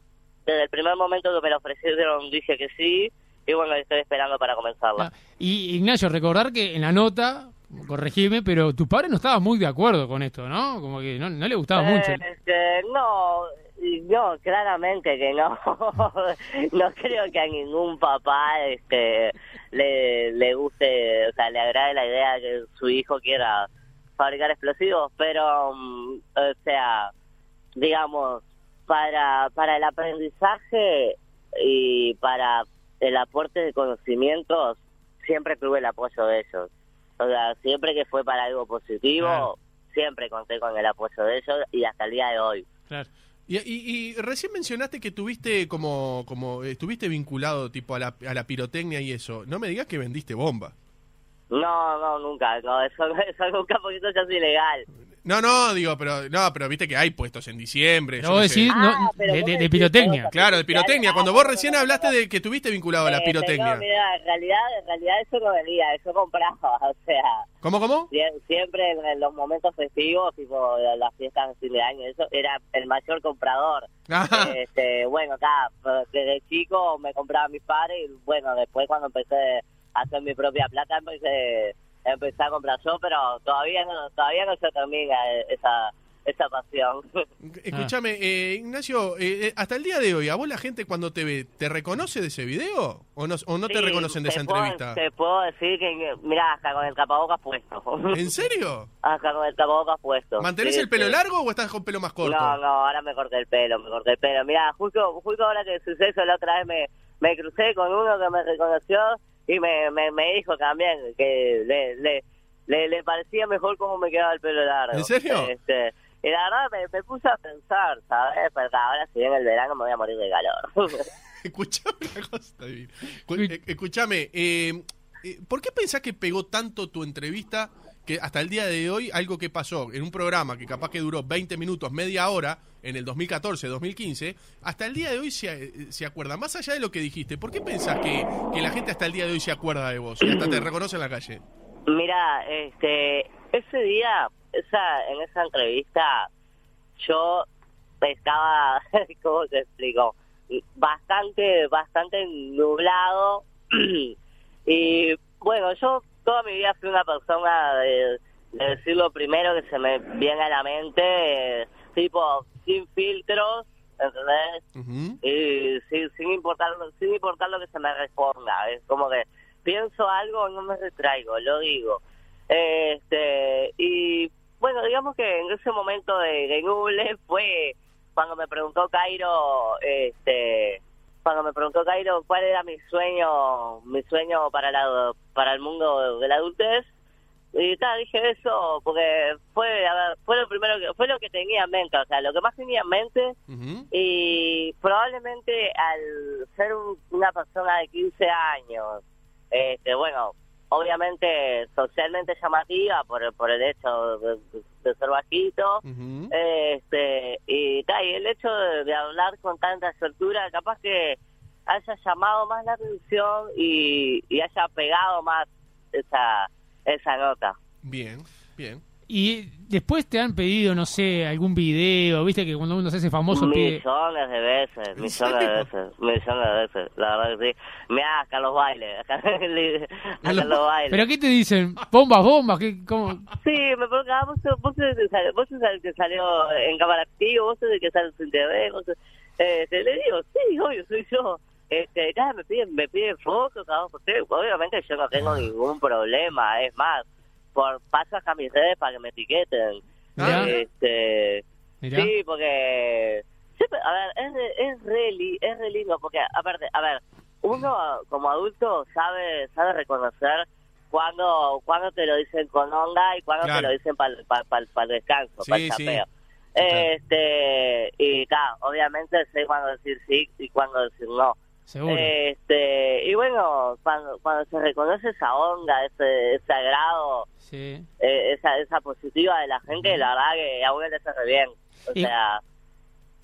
desde el primer momento que me lo ofrecieron dije que sí, y bueno, estoy esperando para comenzarla. Ah, Y Ignacio, recordar que en la nota, corregime, pero tu padre no estaba muy de acuerdo con esto, ¿no? Como que no, no le gustaba mucho. Este, no, no, claramente que no. no creo que a ningún papá este, le, le guste, o sea, le agrade la idea de que su hijo quiera fabricar explosivos, pero, mm, o sea, digamos, para, para el aprendizaje y para el aporte de conocimientos, siempre tuve el apoyo de ellos. O sea, siempre que fue para algo positivo, Claro. siempre conté con el apoyo de ellos y hasta el día de hoy. Claro. Y, y- y recién mencionaste que tuviste como, como eh, estuviste vinculado tipo a la, a la pirotecnia y eso. No me digas que vendiste bomba. No, no, nunca, no, eso, eso nunca, porque eso ya es ilegal. No, no, digo, pero no, pero viste que hay puestos en diciembre. Pero yo vos qué sé. decís no, Ah, pero de, vos de- de decís pirotecnia. otra. Claro, de pirotecnia. Ah, Cuando vos no, recién no, no, hablaste de que estuviste vinculado a la Eh, pirotecnia. No, mira, en realidad, en realidad eso no venía, eso compraba, o sea, ¿Cómo, cómo? sie- siempre en, en los momentos festivos, tipo la- las fiestas de fin de año, eso era el mayor comprador. Ajá. Este, bueno, acá, desde chico me compraba mis padres y bueno, después cuando empecé a hacer mi propia plata, empecé, empecé a comprar yo, pero todavía no, todavía no se termina eh, esa, esa pasión. Escúchame, eh, Ignacio, eh, eh, hasta el día de hoy, ¿a vos la gente cuando te ve, te reconoce de ese video? ¿O no, o no te Sí, reconocen de esa puedo- entrevista? Te puedo decir que, mira, hasta con el tapabocas puesto. ¿En serio? hasta con el tapabocas puesto. Eh. ¿Mantenés Sí, el pelo sí. largo o estás con pelo más corto? No, no, ahora me corté el pelo, me corté el pelo. Mira, justo, justo ahora que sucedió eso, la otra vez me, me crucé con uno que me reconoció y me, me, me dijo también que le, le, le, le parecía mejor cómo me quedaba el pelo largo. ¿En serio? Este, y la verdad me, me puse a pensar, ¿sabes? Porque ahora si viene el verano me voy a morir de calor. Escuchame una cosa, David. Cu- eh, Escuchame, eh, eh, ¿por qué pensás que pegó tanto tu entrevista que hasta el día de hoy algo que pasó en un programa que capaz que duró 20 minutos, media hora, en el 2014, 2015, hasta el día de hoy se, eh, se acuerda? Más allá de lo que dijiste, ¿por qué pensás que, que la gente hasta el día de hoy se acuerda de vos y hasta te reconoce en la calle? Mira, este, ese día, esa, en esa entrevista, yo estaba, ¿cómo te explico? Bastante, bastante nublado. y bueno, yo toda mi vida fui una persona de, de decir lo primero que se me viene a la mente, eh, tipo, sin filtros, ¿entendés? Ujú. Y sí, sin, importar, sin importar lo que se me responda, es como que pienso algo, no me retraigo, lo digo. Este, y bueno, digamos que en ese momento de, de Google fue cuando me preguntó Cairo, este, cuando me preguntó Cairo cuál era mi sueño, mi sueño para la, para el mundo de la adultez. Y tal, dije eso porque fue, a ver, fue lo primero que, fue lo que tenía en mente, o sea, lo que más tenía en mente Ujú. y probablemente al ser un- una persona de 15 años, este, bueno, obviamente socialmente llamativa por, por el hecho de, de ser bajito, Ujú. este, y, ta, y el hecho de, de hablar con tanta soltura, capaz que haya llamado más la atención y, y haya pegado más esa, esa nota. Bien, bien. Y después te han pedido, no sé, algún video, viste que cuando uno se hace famoso pide... Millones de veces, ¿En millones de serio? veces, millones de veces, la verdad que sí. Mirá, acá los bailes, acá, le- acá Los- los bailes. ¿Pero qué te dicen? ¿Bombas, bombas? ¿Qué, cómo? Sí, me pregunto, ah, vos, sos- vos, sos el que sal- vos sos el que salió en cámara activa, vos sos el que sale sin TV, vos sos- eh, te le digo, sí, obvio, soy yo. Este, nada, me piden, me piden fotos, cada por tres. obviamente yo no Ah. tengo ningún problema, es más, por paso acá a mis redes para que me etiqueten. Mirá, Ah. Este, mirá. Sí, porque siempre, a ver, es, re- es, re, li- es re lindo, porque aparte, a ver, uno como adulto sabe sabe reconocer cuando cuando te lo dicen con onda y cuando Claro. te lo dicen para el descanso, Sí, para el sí. chapeo. Claro. Este, y claro, obviamente sé cuándo decir sí y cuándo decir no. seguro. Este, y bueno, cuando, cuando se reconoce esa onda, ese, ese agrado, sí. eh, esa, esa positiva de la gente, la verdad que a uno le hace re bien. O Y- sea,